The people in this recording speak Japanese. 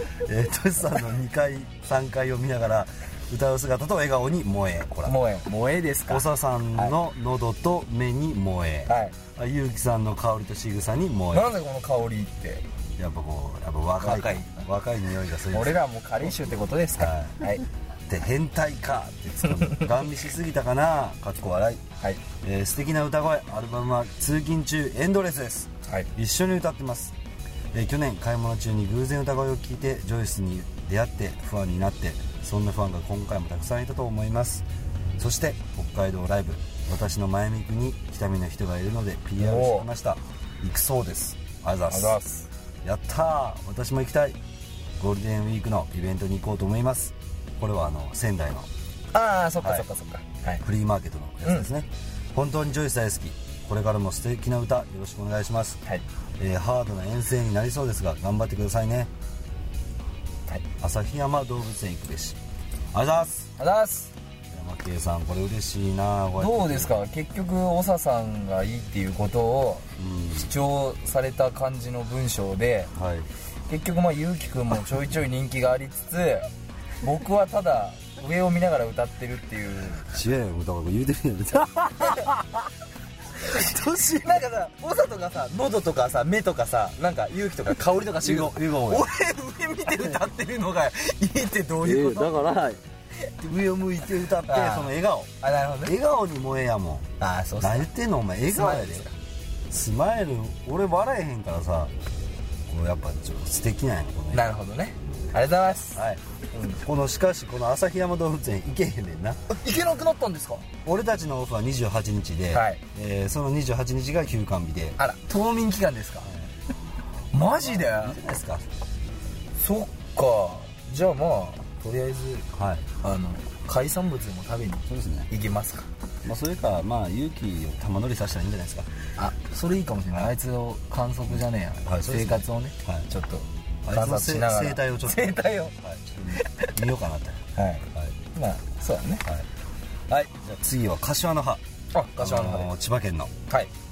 ートシさんの2回3回を見ながら歌う姿と笑顔に萌えこら萌え萌えですか小田さんの喉と目に萌え、はいあゆうきさんの香りと仕草に萌なんでこの香りってえやっぱこうやっぱ若い若い若い匂いがする俺らもカリー臭ってことですかははいって変態かってつかむガン見しすぎたかなかっこ笑い、はいえー素敵な歌声アルバムは通勤中エンドレスですはい一緒に歌ってます、えー去年買い物中に偶然歌声を聞いてジョイスに出会ってファンになってそんなファンが今回もたくさんいたと思いますそして北海道ライブ私の前向きに北見の人がいるので PR してきました行くそうですありがとうございますすやったー私も行きたいゴールデンウィークのイベントに行こうと思いますこれはあの仙台のああそっかはいそっかそっかはいフリーマーケットのやつですね、本当にジョイス大好きこれからも素敵な歌よろしくお願いします、はいえーハードな遠征になりそうですが頑張ってくださいねはい旭山動物園行くべしありがとうございますあざーす山 K さんこれ嬉しいなこやってどうですか結局長さんがいいっていうことをう主張された感じの文章でんはい結局まあゆうきくんもちょいちょい人気がありつつ僕はただ上を見ながら歌ってるっていう違えよだから言うてみよ 年なんかさ長とかさ喉とかさ目とかさなんか勇気とか香りとか主語ゆご 俺上見て歌ってるのがいいってどうえいうえこと、だから上を向いて歌ってあーその笑顔あなるほどね笑顔に燃えやもんああそうそう何言ってんのお前笑顔やでスマイル俺笑えへんからさこれやっぱちょっと素敵なんやねこのなるほどねありがとうございますはい、このしかしこの旭山動物園行けへんねんな行けなくなったんですか俺たちのオフは28日で、はいえーその28日が休館日であら冬眠期間ですかマいジでいじゃないですかそっかじゃあまあとりあえずはいあの海産物でも食べにそうですね、行けますかまあ、それかまあ勇気を玉乗りさせたらいいんじゃないですあそれいいかもしれないあいつを観測じゃねえや、はいそうですね生活をね、はいちょっとかあい観つの察せしながら生態をちょっと生態をははい、ちょっと見ようかなとはいまあそうだねい、はい、じゃあ次は柏の葉あ柏の葉であのー千葉県のはい